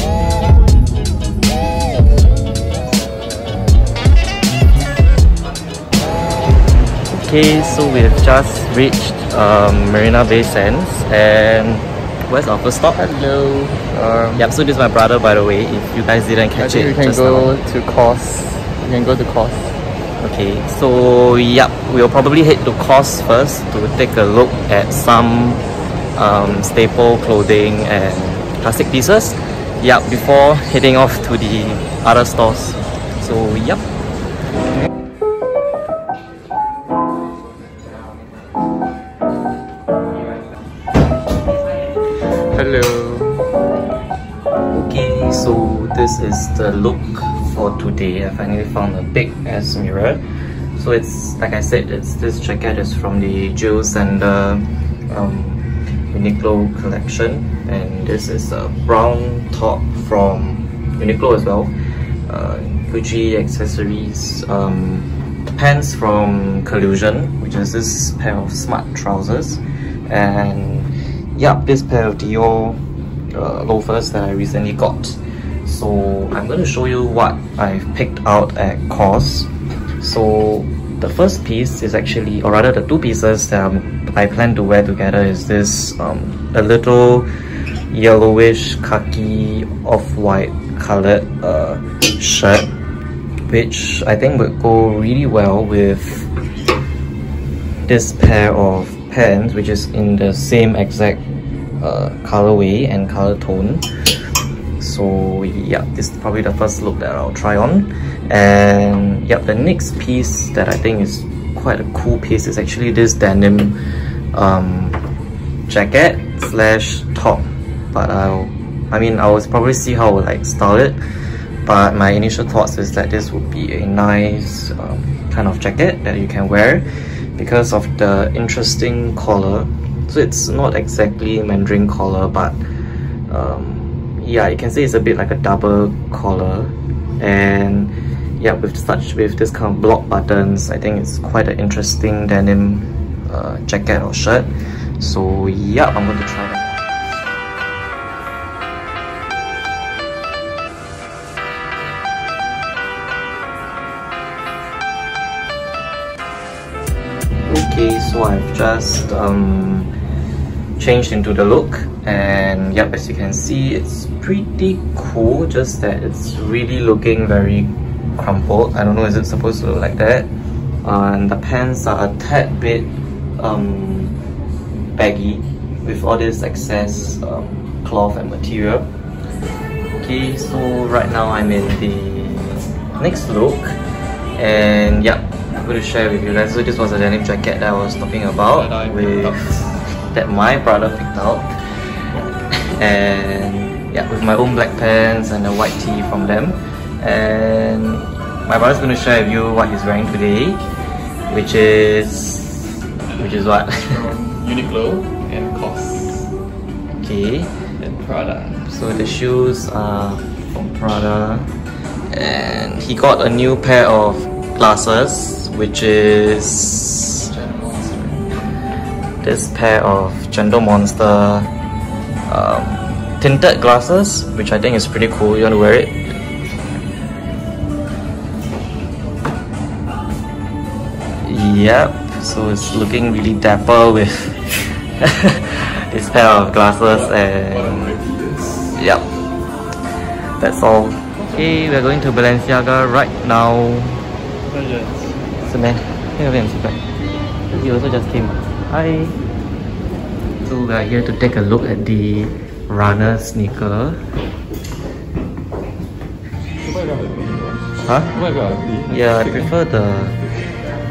Okay, so we've just reached um, Marina Bay Sands and where's our first stop? Hello. Um, yep, so this is my brother by the way, if you guys didn't catch it we can go now. to COS. We can go to COS. Okay, so yep, we'll probably head to COS first to take a look at some um, staple clothing and plastic pieces. Yep, before heading off to the other stores. So yep. Hello. Okay, so this is the look for today. I finally found a big ass mirror. So it's like I said, it's this jacket is from the Jil Sander um, Uniqlo collection, and this is a brown top from Uniqlo as well. Uh, Gucci accessories, um, pants from Collusion, which is this pair of smart trousers, and yeah, this pair of Dior uh, loafers that I recently got. So I'm going to show you what I've picked out at COS. So the first piece is actually, or rather the two pieces that I'm, I plan to wear together is this um, a little yellowish khaki off-white colored uh, shirt which I think would go really well with this pair of pants which is in the same exact uh, colorway and color tone. So yeah this is probably the first look that I'll try on. And yeah the next piece that I think is quite a cool piece is actually this denim um, jacket slash top. But I'll I mean I will probably see how I like style it but my initial thoughts is that this would be a nice um, kind of jacket that you can wear because of the interesting collar. So it's not exactly mandarin collar but um, yeah you can say it's a bit like a double collar. And yeah with such with this kind of block buttons I think it's quite an interesting denim uh, jacket or shirt. So yeah I'm going to try that I've just um, changed into the look and yep as you can see it's pretty cool just that it's really looking very crumpled. I don't know is it supposed to look like that? Uh, and the pants are a tad bit um, baggy with all this excess um, cloth and material. Okay so right now I'm in the next look and yep I'm going to share with you guys. So this was a denim jacket that I was talking about with that my brother picked out and yeah with my own black pants and a white tee from them. And my brother's going to share with you what he's wearing today which is which is what? Uniqlo and COS okay. And Prada. So the shoes are from Prada. And he got a new pair of glasses which is this pair of Gentle Monster um, tinted glasses which I think is pretty cool. You want to wear it? Yep so it's looking really dapper with this pair of glasses and yep that's all. Okay we're going to Balenciaga right now man he also just came. Hi. So we are here to take a look at the runner sneaker. Huh? Yeah I prefer the